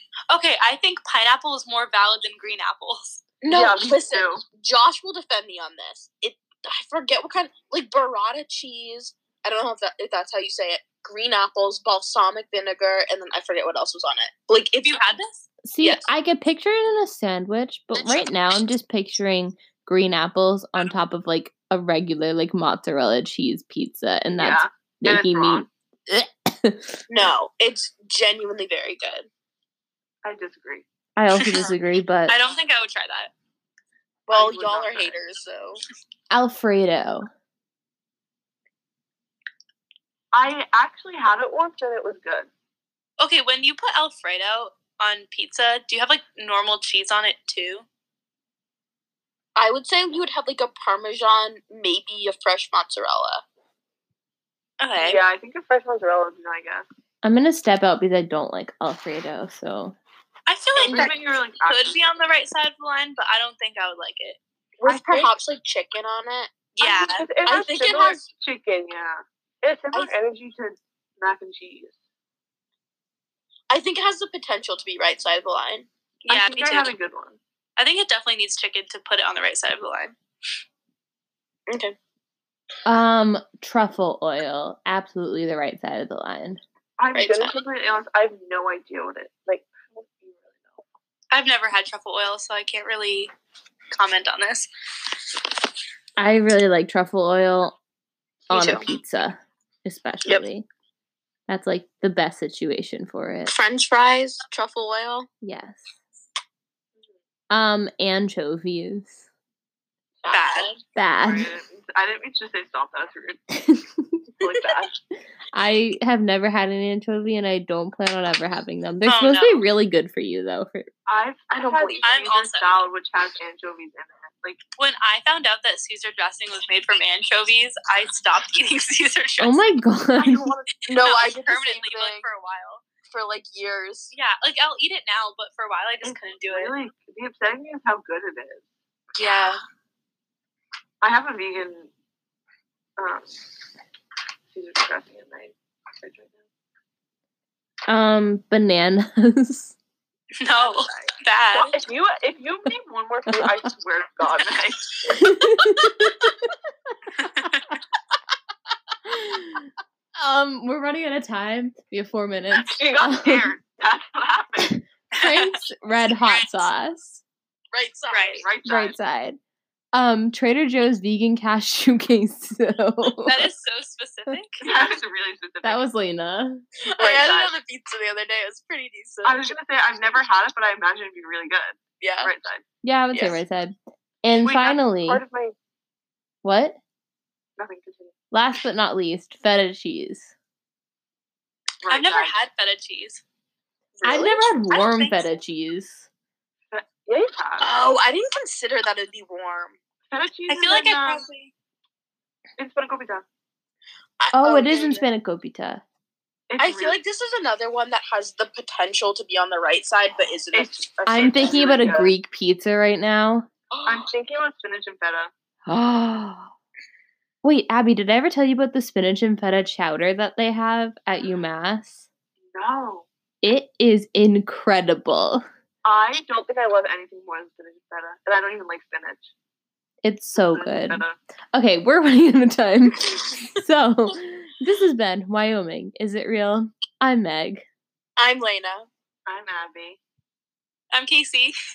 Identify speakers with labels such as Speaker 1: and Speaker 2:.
Speaker 1: Okay, I think pineapple is more valid than green apples.
Speaker 2: No,
Speaker 3: yeah, me
Speaker 2: listen,
Speaker 3: too.
Speaker 2: Josh will defend me on this. It I forget what kind like burrata cheese. I don't know if, that, if that's how you say it. Green apples, balsamic vinegar, and then I forget what else was on it. Like if
Speaker 1: Have you had this?
Speaker 4: See,
Speaker 2: Yes.
Speaker 4: I could picture it in a sandwich, but right now I'm just picturing green apples on top of like a regular like mozzarella cheese pizza, and that's
Speaker 3: Yeah, and it's
Speaker 4: making me.
Speaker 3: wrong.
Speaker 2: no, it's genuinely very good.
Speaker 3: I disagree.
Speaker 4: I also disagree, but
Speaker 1: I don't think I would try that.
Speaker 2: Well,
Speaker 3: would
Speaker 2: y'all
Speaker 3: not
Speaker 2: are
Speaker 3: try it.
Speaker 2: haters, so
Speaker 4: Alfredo.
Speaker 3: I actually had it once and it was good.
Speaker 1: Okay, when you put Alfredo on pizza, do you have like normal cheese on it too?
Speaker 2: I would say you would have like a parmesan, maybe a fresh mozzarella.
Speaker 1: Okay.
Speaker 3: Yeah, I think the first one's relevant, I guess.
Speaker 4: I'm gonna step out because I don't like Alfredo. So
Speaker 1: I feel
Speaker 3: Maybe
Speaker 1: like that
Speaker 3: you were like
Speaker 1: could be on the right side of the line, but I don't think I would like it.
Speaker 2: With
Speaker 3: think-
Speaker 2: perhaps like chicken on it.
Speaker 1: Yeah.
Speaker 3: It
Speaker 2: I
Speaker 3: has
Speaker 2: think it
Speaker 3: similar
Speaker 2: has-
Speaker 3: chicken. Yeah, it's similar
Speaker 2: I-
Speaker 3: energy to mac and cheese.
Speaker 2: I think it has the potential to be right side of the line.
Speaker 1: Yeah,
Speaker 3: I
Speaker 1: me
Speaker 3: think I
Speaker 1: too.
Speaker 3: have a good one.
Speaker 1: I think it definitely needs chicken to put it on the right side of the line.
Speaker 2: Okay.
Speaker 4: um truffle oil, absolutely the right side of the line.
Speaker 3: I'm
Speaker 2: Right
Speaker 3: gonna
Speaker 2: side.
Speaker 3: completely honest. I have no idea what it like. how do you really know?
Speaker 1: I've never had truffle oil, so I can't really comment on this.
Speaker 4: I really like truffle oil
Speaker 2: Me
Speaker 4: on a
Speaker 2: too.
Speaker 4: pizza, especially. That's like the best situation for it.
Speaker 2: French fries, truffle oil.
Speaker 4: Yes. Um, anchovies.
Speaker 1: Bad.
Speaker 4: Bad.
Speaker 3: Rude. I didn't mean to say salt. That was rude. It's really bad.
Speaker 4: I have never had an anchovy and I don't plan on ever having them. They're
Speaker 1: Oh,
Speaker 4: supposed to
Speaker 1: no.
Speaker 4: be really good for you though. For,
Speaker 3: I've
Speaker 2: I don't
Speaker 3: had
Speaker 2: believe
Speaker 1: it. I'm
Speaker 3: Caesar
Speaker 1: also-
Speaker 3: salad, which has anchovies in it. Like
Speaker 1: When I found out that Caesar dressing was made from anchovies, I stopped eating Caesar dressing.
Speaker 4: oh my
Speaker 3: I
Speaker 4: god.
Speaker 3: don't want to.
Speaker 2: No,
Speaker 1: Not
Speaker 2: I
Speaker 1: like
Speaker 2: did the same
Speaker 1: permanently, but
Speaker 2: thing
Speaker 1: for a while.
Speaker 2: for like years.
Speaker 1: Yeah, like I'll eat it now, but for a while I just couldn't do
Speaker 2: Oh
Speaker 1: it.
Speaker 3: Really, the upsetting thing is how good it is.
Speaker 2: Yeah.
Speaker 3: I have a vegan um, Caesar dressing in my fridge right now.
Speaker 4: Um bananas.
Speaker 1: No, bad.
Speaker 3: Well, if you if you name one more food, I swear to God, Meg.
Speaker 4: um, we're running out of time. We have four minutes.
Speaker 3: She got scared. That's what happened.
Speaker 4: Frank's red hot
Speaker 1: Frank's.
Speaker 4: sauce.
Speaker 2: Right side.
Speaker 1: Right.
Speaker 3: Right side.
Speaker 4: Right side. Um, Trader Joe's vegan cashew queso.
Speaker 1: That is so specific.
Speaker 3: That was really specific.
Speaker 4: that was Lena.
Speaker 2: I
Speaker 3: Right
Speaker 2: had
Speaker 3: side.
Speaker 2: it on a pizza the other day. It was pretty decent.
Speaker 3: I was gonna say I've never had it, but I imagine it'd be really good.
Speaker 2: yeah.
Speaker 3: Right side.
Speaker 4: Yeah, I would
Speaker 2: Yes.
Speaker 4: say right side. And
Speaker 3: Wait, that's
Speaker 4: finally,
Speaker 3: Part of my
Speaker 4: what?
Speaker 3: nothing. Continue.
Speaker 4: Last but not least, feta cheese.
Speaker 3: Right
Speaker 1: I've never
Speaker 3: side.
Speaker 1: had feta cheese.
Speaker 4: I've
Speaker 2: Really?
Speaker 4: never
Speaker 2: I
Speaker 4: had
Speaker 2: don't
Speaker 4: warm
Speaker 2: think
Speaker 4: feta cheese.
Speaker 3: Yeah, you have.
Speaker 2: Oh, I didn't consider that it'd be warm.
Speaker 3: feta cheese.
Speaker 1: I feel
Speaker 3: is
Speaker 1: like
Speaker 3: in,
Speaker 1: I
Speaker 3: um,
Speaker 1: probably.
Speaker 3: it's gonna go be done.
Speaker 2: I,
Speaker 4: Oh, it
Speaker 2: yeah,
Speaker 4: is in
Speaker 2: yeah.
Speaker 4: spanakopita.
Speaker 3: It's
Speaker 2: I feel
Speaker 3: really-
Speaker 2: like this is another one that has the potential to be on the right side, but isn't.
Speaker 3: It's-
Speaker 4: I'm thinking about a
Speaker 3: Yeah.
Speaker 4: Greek pizza right now.
Speaker 3: I'm thinking about spinach and feta.
Speaker 4: Oh. Wait, Abby, did I ever tell you about the spinach and feta chowder that they have at UMass?
Speaker 3: No,
Speaker 4: It is incredible.
Speaker 3: I don't think I love anything more than spinach and feta, and I don't even like spinach.
Speaker 4: It's so
Speaker 3: Spinach and
Speaker 4: Oh, good.
Speaker 3: feta.
Speaker 4: Okay, we're running out of time. so, this has been Wyoming. Is it real? I'm Meg.
Speaker 2: I'm Lena.
Speaker 3: I'm Abby.
Speaker 1: I'm Casey.